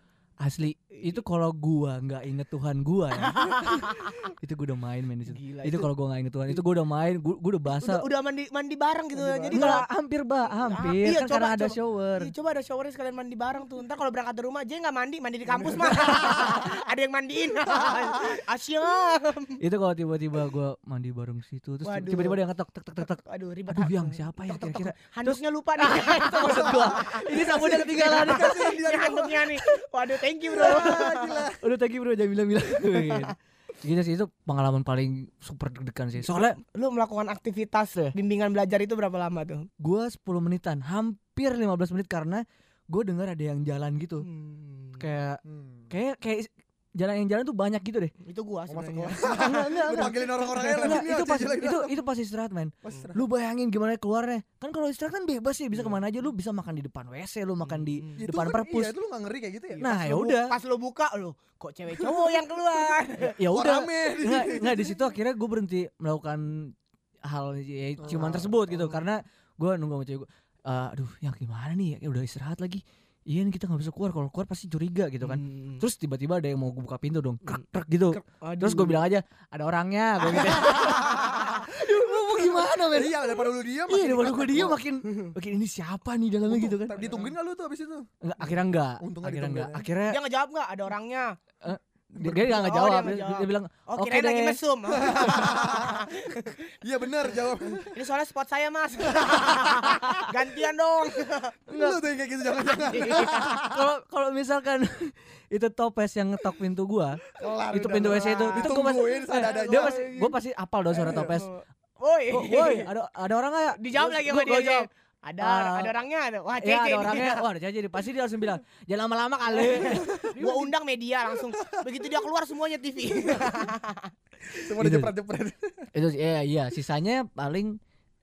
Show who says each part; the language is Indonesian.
Speaker 1: asli itu kalau gua nggak inget Tuhan gua ya itu gua udah main main di situ
Speaker 2: Gila,
Speaker 1: itu,
Speaker 2: itu-
Speaker 1: kalau gua nggak inget Tuhan itu gua udah main gua, gua udah basah
Speaker 2: Udah, udah mandi mandi bareng gitu.
Speaker 3: Mandi
Speaker 2: Jadi
Speaker 1: Nggak,
Speaker 2: kalau
Speaker 1: hampir bah hampir
Speaker 2: iya,
Speaker 1: kan
Speaker 2: coba,
Speaker 1: karena ada
Speaker 2: coba.
Speaker 1: shower
Speaker 2: Iya, coba ada showernya sekalian mandi bareng tuh. Ntar kalau berangkat dari rumah aja nggak mandi, mandi di kampus mah. ada yang mandiin. Asyam.
Speaker 1: itu kalau tiba-tiba gua mandi bareng situ terus
Speaker 2: Waduh.
Speaker 1: tiba-tiba dia ngetok tek tek tek tek
Speaker 2: Aduh ribet.
Speaker 1: aduh yang siapa ya kira-kira
Speaker 2: Handuknya lupa nih. Itu maksud gua. Ini sabunnya ketinggalan. Ini handuknya nih. Waduh, thank you, Bro.
Speaker 1: udah tadi bro jangan bilang-bilang Gitu. gitu sih itu pengalaman paling super deg-degan sih soalnya
Speaker 2: Lu melakukan aktivitas bimbingan belajar itu berapa lama tuh?
Speaker 1: gua 10 menitan hampir 15 menit karena gua dengar ada yang jalan gitu kayak
Speaker 3: Hmm.
Speaker 1: kayak kayak jalan yang jalan tuh banyak gitu deh
Speaker 2: Itu gua
Speaker 3: Mau Oh, masuk
Speaker 2: sebenarnya.
Speaker 3: kelas. ya. Lu panggilin orang-orang aja gitu.
Speaker 1: Enggak,
Speaker 3: lagi.
Speaker 1: itu pas
Speaker 3: Jelek.
Speaker 1: itu itu pas istirahat men
Speaker 3: Oh, serah.
Speaker 1: lu bayangin gimana keluarnya kan kalau istirahat kan bebas ya bisa
Speaker 3: Hmm.
Speaker 1: kemana aja lu bisa makan di depan wc lu makan di
Speaker 3: Itu
Speaker 1: depan
Speaker 3: kan-
Speaker 1: perpus
Speaker 3: Iya, itu lu gak ngeri kayak gitu ya?
Speaker 1: nah
Speaker 2: Pas
Speaker 1: ya
Speaker 2: lu bu-
Speaker 1: udah
Speaker 2: Pas lu buka lu, kok cewek cowok yang keluar.
Speaker 1: ya
Speaker 3: Kok
Speaker 1: udah
Speaker 3: rame?
Speaker 1: nggak nggak di situ akhirnya gue berhenti melakukan hal ya, cuman
Speaker 3: Oh.
Speaker 1: tersebut gitu karena gue nunggu sama cewek gue aduh yang gimana nih ya udah istirahat lagi iya nih kita nggak bisa keluar kalau keluar pasti curiga gitu kan
Speaker 3: Hmm.
Speaker 1: terus tiba-tiba ada yang mau buka pintu dong krek krek gitu terus gue bilang aja ada orangnya gue gitu Lu mau gimana men
Speaker 3: Iya, daripada lu diam.
Speaker 1: Iya, daripada gue dia makin makin ini siapa nih dalamnya gitu kan?
Speaker 3: Ditungguin gak lu tuh abis itu?
Speaker 1: Enggak, akhirnya enggak.
Speaker 3: Untung
Speaker 1: akhirnya
Speaker 3: ditungguin
Speaker 1: enggak.
Speaker 3: ya.
Speaker 1: Akhirnya
Speaker 2: Dia ngejawab nggak? Ada orangnya.
Speaker 1: dia, dia enggak
Speaker 2: Oh, dia
Speaker 1: ngejawab.
Speaker 2: nggak
Speaker 1: dia,
Speaker 2: jawab.
Speaker 1: dia bilang,
Speaker 2: Oh,
Speaker 1: "Oke
Speaker 2: kirain lagi
Speaker 1: deh."
Speaker 2: mesum.
Speaker 3: Iya benar jawab.
Speaker 2: Ini soalnya spot saya, Mas. Gantian dong.
Speaker 3: Lu tuh yang kayak gitu jangan-jangan.
Speaker 1: kalau kalau misalkan itu topes yang ngetok pintu gua,
Speaker 3: Kelar
Speaker 1: itu
Speaker 3: udah
Speaker 1: pintu
Speaker 3: kelar.
Speaker 1: WC itu, itu gua pasti
Speaker 3: Ditungguin sadada
Speaker 1: dia pasti gua pasti apal dong suara topes.
Speaker 2: Woi.
Speaker 1: Oh, woi, ada ada orang enggak?
Speaker 2: Dijawab lagi sama
Speaker 1: Gua- gua
Speaker 2: dia.
Speaker 1: jawab,
Speaker 2: jawab. Ada
Speaker 1: Ah,
Speaker 2: ada orangnya. ada. Wah,
Speaker 1: Ya, ada
Speaker 2: cece nih.
Speaker 1: orangnya. Wah, ada jadi pasti dia langsung bilang, "Jangan lama-lama kali."
Speaker 2: Gua undang media langsung. Begitu dia keluar semuanya TV.
Speaker 3: Semua
Speaker 1: Gitu.
Speaker 3: dijepret-jepret.
Speaker 1: itu sih, iya iya, sisanya paling